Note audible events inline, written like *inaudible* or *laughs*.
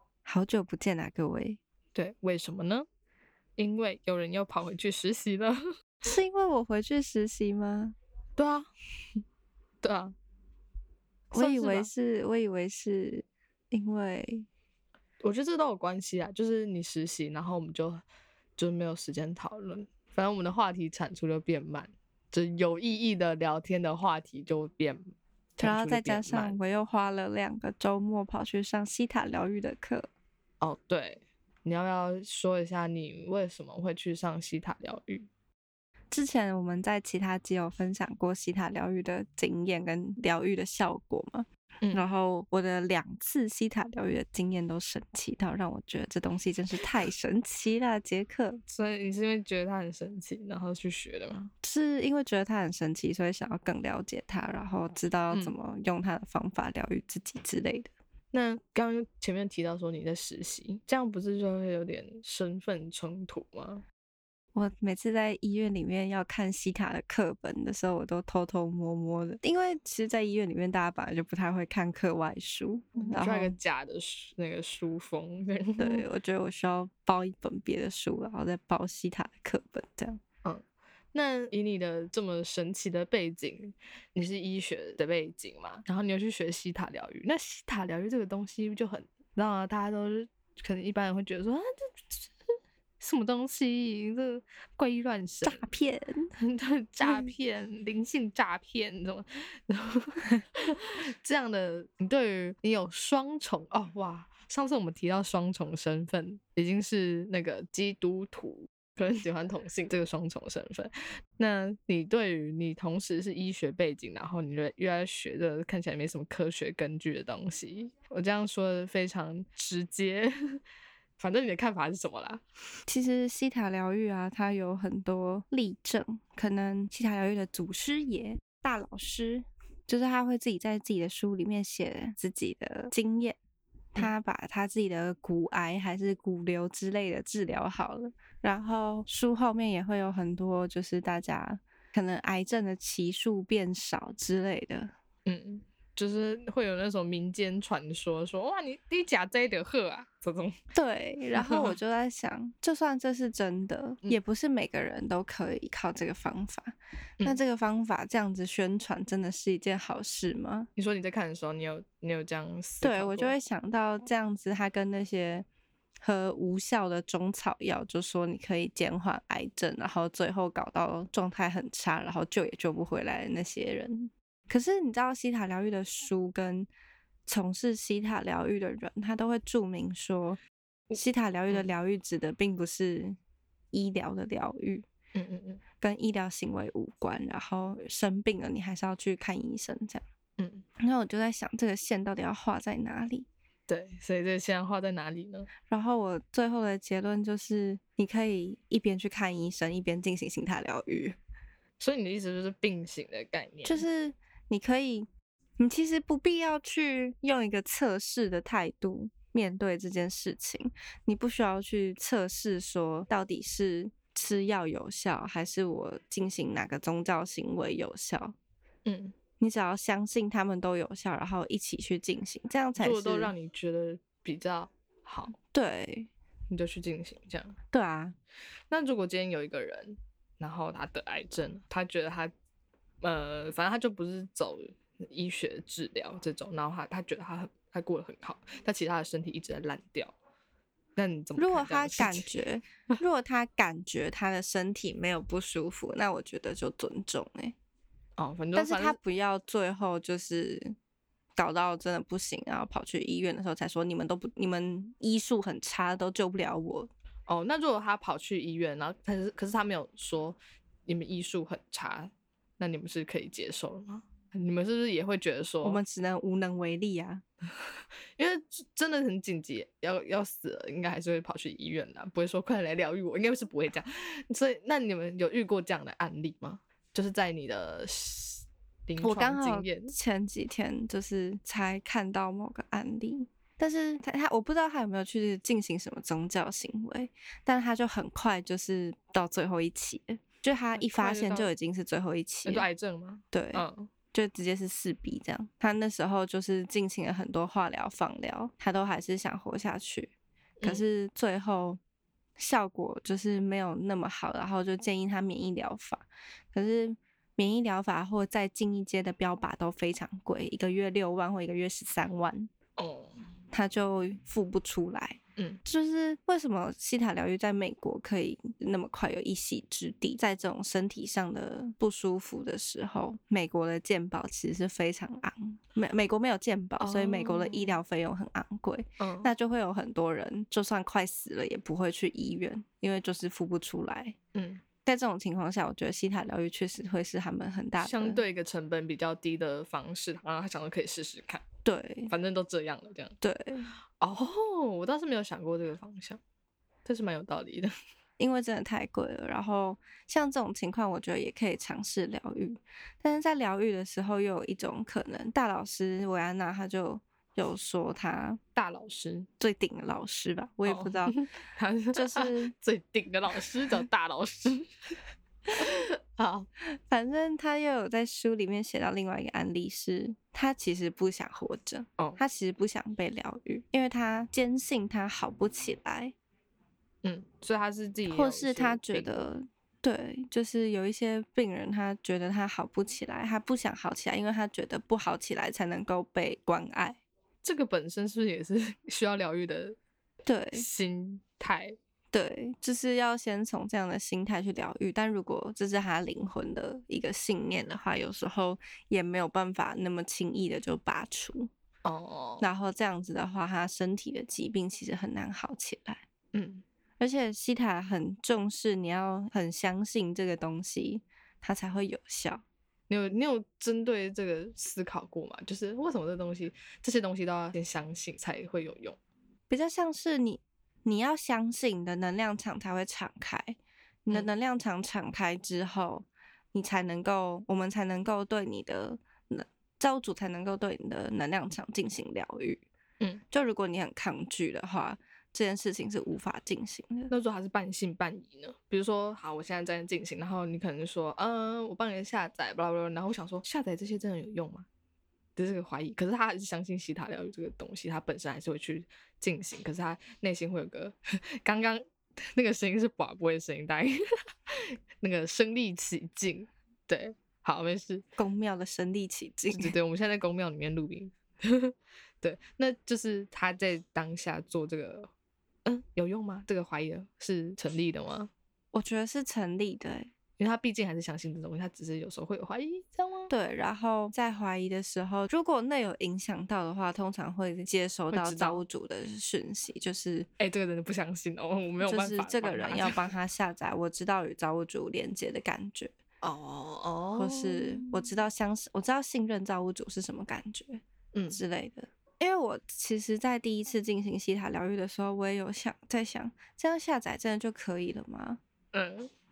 好久不见啊，各位，对，为什么呢？因为有人又跑回去实习了。 *laughs* 是因为我回去实习吗？对啊， *laughs* 对啊，我以为算吧是，我以为是因为我觉得这都有关系啊。就是你实习，然后我们就就没有时间讨论，反正我们的话题产出就变慢，就有意义的聊天的话题就变，然后产出就再变加上慢我又花了两个周末跑去上西塔疗愈的课。哦，对，你要不要说一下你为什么会去上西塔疗愈？之前我们在其他集有分享过西塔疗愈的经验跟疗愈的效果嘛，嗯然后我的两次西塔疗愈的经验都神奇到让我觉得这东西真是太神奇了，杰克。所以你是因为觉得它很神奇，然后去学的吗？是因为觉得它很神奇，所以想要更了解它，然后知道要嗯怎么用它的方法疗愈自己之类的。那刚刚前面提到说你在实习，这样不是就会有点身份冲突吗？我每次在医院里面要看西塔的课本的时候，我都偷偷摸摸的，因为其实，在医院里面大家本来就不太会看课外书，然后嗯抓一个假的书那个书封，对对我觉得我需要包一本别的书，然后再包西塔的课本，这样。 *laughs* 那以你的这么神奇的背景，你是医学的背景嘛，然后你又去学西塔疗愈，那西塔疗愈这个东西就很，然后大家都是可能一般人会觉得说啊，这这这什么东西，这怪异乱神啊诈，骗， *laughs* 对诈骗、灵性诈骗这种， *laughs* 然后这样的，你对于你有双重哦哇，上次我们提到双重身份，已经是那个基督徒跟喜欢同性这个双重身份。那你对于你同时是医学背景，然后你又又在学的看起来没什么科学根据的东西，我这样说的非常直接， *laughs* 反正你的看法是什么啦？其实西塔疗愈啊，它有很多例证，可能西塔疗愈的祖师爷、大老师，就是他会自己在自己的书里面写自己的经验。他把他自己的骨癌还是骨瘤之类的治疗好了，然后书后面也会有很多，就是大家可能癌症的期数变少之类的，嗯，就是会有那种民间传说说，哇，你你假这的鹤啊，这种， *laughs* 对，然后我就在想，就算这是真的，嗯也不是每个人都可以靠这个方法。那嗯这个方法这样子宣传，真的是一件好事吗？你说你在看的时候，你有你有这样思考对我就过会想到这样子，它跟那些喝无效的中草药，就说你可以减缓癌症，然后最后搞到状态很差，然后救也救不回来的那些人。可是你知道西塔疗愈的书跟从事西塔疗愈的人，他都会注明说，西塔疗愈的嗯疗愈指的并不是医疗的疗愈，嗯嗯嗯跟医疗行为无关。然后生病了，你还是要去看医生这样。嗯，然后我就在想，这个线到底要画在哪里？对，所以这个现在画在哪里呢？然后我最后的结论就是，你可以一边去看医生，一边进行心态疗愈，所以你的意思就是并行的概念，就是你可以，你其实不必要去用一个测试的态度面对这件事情，你不需要去测试说到底是吃药有效，还是我进行哪个宗教行为有效。嗯，你只要相信他们都有效，然后一起去进行，这样才做是都让你觉得比较好，对你就去进行这样。对啊，那如果今天有一个人，然后他得癌症，他觉得他，呃，反正他就不是走医学治疗这种，然后他他觉得他很他过得很好，但其实他的身体一直在烂掉。那你怎么看如果这他样的事感情，觉， *laughs* 如果他感觉他的身体没有不舒服，那我觉得就尊重哎、哦，反正但是反他正不要最后就是搞到真的不行，然后跑去医院的时候才说你们都不，你们医术很差，都救不了我。哦，那如果他跑去医院，然后可是可是他没有说你们医术很差，那你们是可以接受的吗？你们是不是也会觉得说我们只能无能为力啊。因为真的很紧急，要要死了，应该还是会跑去医院的，啊不会说快点来疗愈我，应该是不会这样。所以，那你们有遇过这样的案例吗？就是在你的临我刚床好经验，前几天就是才看到某个案例，但是他他我不知道他有没有去进行什么宗教行为，但他就很快就是到最后一起了，就他很一发快就现到就了已经是最后一期那就了，癌症吗？对，嗯，就直接是四比这样。他那时候就是进行了很多化疗、放疗，他都还是想活下去，可嗯是最后效果就是没有那么好，然后就建议他免疫疗法。可是免疫疗法或再进一阶的标靶都非常贵，一个月六万或一个月十三万，哦，他就付不出来。嗯，就是为什么西塔疗愈在美国可以那么快有一席之地？在这种身体上的不舒服的时候，美国的健保其实是非常昂，美美国没有健保，所以美国的医哦疗费用很昂贵，嗯，那就会有很多人就算快死了也不会去医院，因为就是付不出来。嗯，在这种情况下，我觉得西塔疗愈确实会是他们很大的相对一个成本比较低的方式，然后他想说可以试试看，对反正都这样了，这样。对，哦，我倒是没有想过这个方向，这是蛮有道理的。 *laughs* 因为真的太贵了。然后像这种情况，我觉得也可以尝试疗愈，但是在疗愈的时候，又有一种可能，大老师维安娜她就有说她大老师，最顶的老师吧，我也不知哦道，他就是 *laughs* 最顶的老师叫大 *laughs* 老师。好，反正她又有在书里面写到另外一个案例是，她其实不想活着，哦她其实不想被疗愈，因为她坚信她好不起来，嗯，所以他是自己有一些病，或是他觉得，对，就是有一些病人，他觉得他好不起来，他不想好起来，因为他觉得不好起来才能够被关爱。这个本身是不是 *laughs* 也是需要疗愈的对心态？对，就是要先从这样的心态去疗愈。但如果这是他灵魂的一个信念的话，有时候也没有办法那么轻易的就拔除。哦，然后这样子的话，他身体的疾病其实很难好起来。嗯，而且西塔很重视，你要很相信这个东西，它才会有效。你有你有针对这个思考过吗？就是为什么这东西这些东西都要先相信才会有用？比较像是你你要相信你的能量场才会敞开，你的嗯能量场敞开之后，你才能够，我们才能够对你的能造物主才能够对你的能量场进行疗愈。嗯，就如果你很抗拒的话，这件事情是无法进行的。那如果还是半信半疑呢？比如说，好，我现在在进行，然后你可能说，嗯，我帮你下载，巴拉巴拉，然后我想说，下载这些真的有用吗？的这个怀疑，可是他还是相信西塔疗愈这个东西，他本身还是会去进行，可是他内心会有个 *laughs* 刚刚那个声音是寡不会的声音，大概 *laughs* 那个身临其境，对，好，没事，宫庙的身临其境，对对对，我们现在在公庙里面录音。 *laughs* 对，那就是他在当下做这个，嗯，有用吗？这个怀疑是成立的吗？我觉得是成立的欸、因为他毕竟还是相信这东西，他只是有时候会有怀疑，这样吗？对，然后在怀疑的时候，如果那有影响到的话，通常会接收会到知造道物主的讯息，就是哎、这个人不相信哦，我没有就办法是帮他。这个人要 *laughs* 帮他下载我知道与造物主连接的感觉，哦哦，或是我知道相信我知道信任造物主是什么感觉嗯之类的。因为我其实，在第一次进行西塔疗愈的时候，我也有想在想，这样下载真的就可以了吗？嗯